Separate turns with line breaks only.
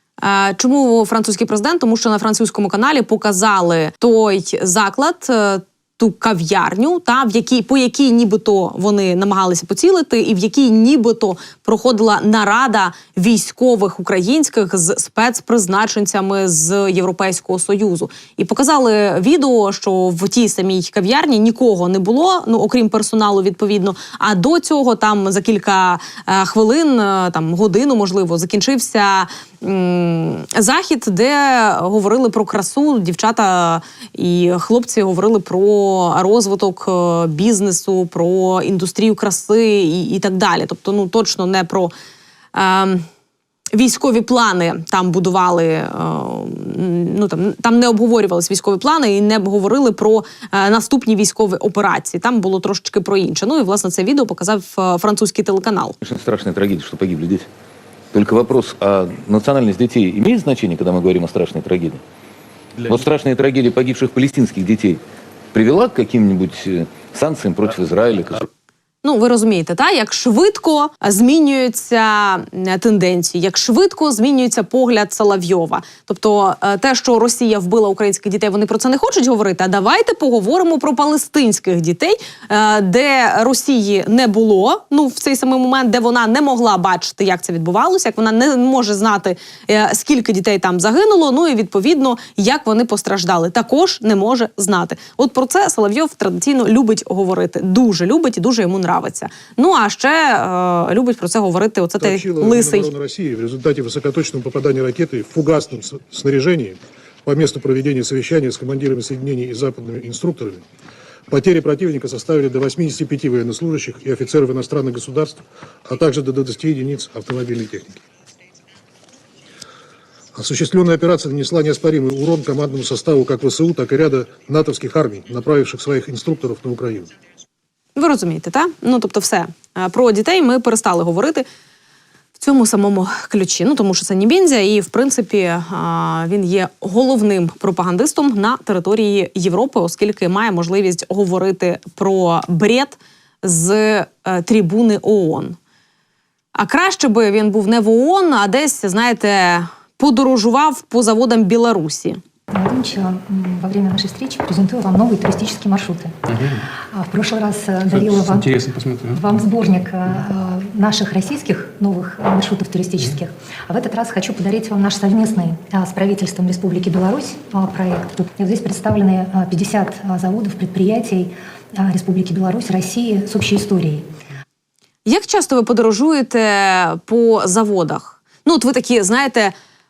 Чому французький президент? Тому що на французькому каналі показали той заклад, е, ту кав'ярню, та в якій по якій нібито вони намагалися поцілити, і в якій нібито проходила нарада військових українських з спецпризначенцями з Європейського союзу, і показали відео, що в тій самій кав'ярні нікого не було, ну окрім персоналу, відповідно. А до цього там за кілька е, хвилин, е, там годину, можливо, закінчився захід, де говорили про красу. Дівчата і хлопці говорили про розвиток е, бізнесу, про індустрію краси і, і так далі. Тобто, ну точно не про. Е, військові плани там будували. е, Ну там там не обговорювалися військові плани і не говорили про е, наступні військові операції. Там було трошечки про інше. Ну і власне це відео показав е, французький телеканал.
Конечно, страшная трагедия, что погибли дети. Только вопрос, а национальность детей имеет значение, когда мы говорим о страшной трагедии? Вот страшная трагедия погибших палестинских детей привела к каким-нибудь э, санкциям против Израиля?
Ну, ви розумієте, та як швидко змінюються е, тенденції, як швидко змінюється погляд Соловйова. Тобто, е, те, що Росія вбила українських дітей, вони про це не хочуть говорити. А давайте поговоримо про палестинських дітей, е, де Росії не було. Ну в цей самий момент, де вона не могла бачити, як це відбувалося, як вона не може знати, скільки дітей там загинуло. Ну і відповідно, як вони постраждали, також не може знати. От про це Соловйов традиційно любить говорити. Дуже любить і дуже йому нравиться. Ну а ще е, любить про це говорити. Оце
те
лисий
Росії в результаті високоточного попадання ракети в фугасному снаряженні по месту проведения совещания с командирами соединений и западными инструкторами потери противника составили до 85 военнослужащих и офицеров иностранных государств, а также до 20 единиц автомобильной техники. Осуществленная операция нанесла неоспоримый урон командному составу как ВСУ, так и ряда натовских армий, направивших своих инструкторов на Украину.
Ви розумієте, так? Ну тобто, все Е, про дітей ми перестали говорити в цьому самому ключі. Ну тому що це Нібензя, і в принципі е, він є головним пропагандистом на території Європи, оскільки має можливість говорити про бред з е, трибуни ООН. А краще би він був не в ООН, а десь, знаєте, подорожував по заводам Білорусі.
Иванович во время нашей встречи презентую вам новые туристические маршруты. Угу. В прошлый раз э, дарила вам, вам сборник э, э, наших российских новых маршрутов туристических. А в этот раз хочу подарить вам наш совместный с правительством Республики Беларусь проект. И вот здесь представлены 50 заводов, предприятий Республики Беларусь, России с общей историей.
Як часто ви подорожуєте по заводах? Ну, от ви такі, знаєте,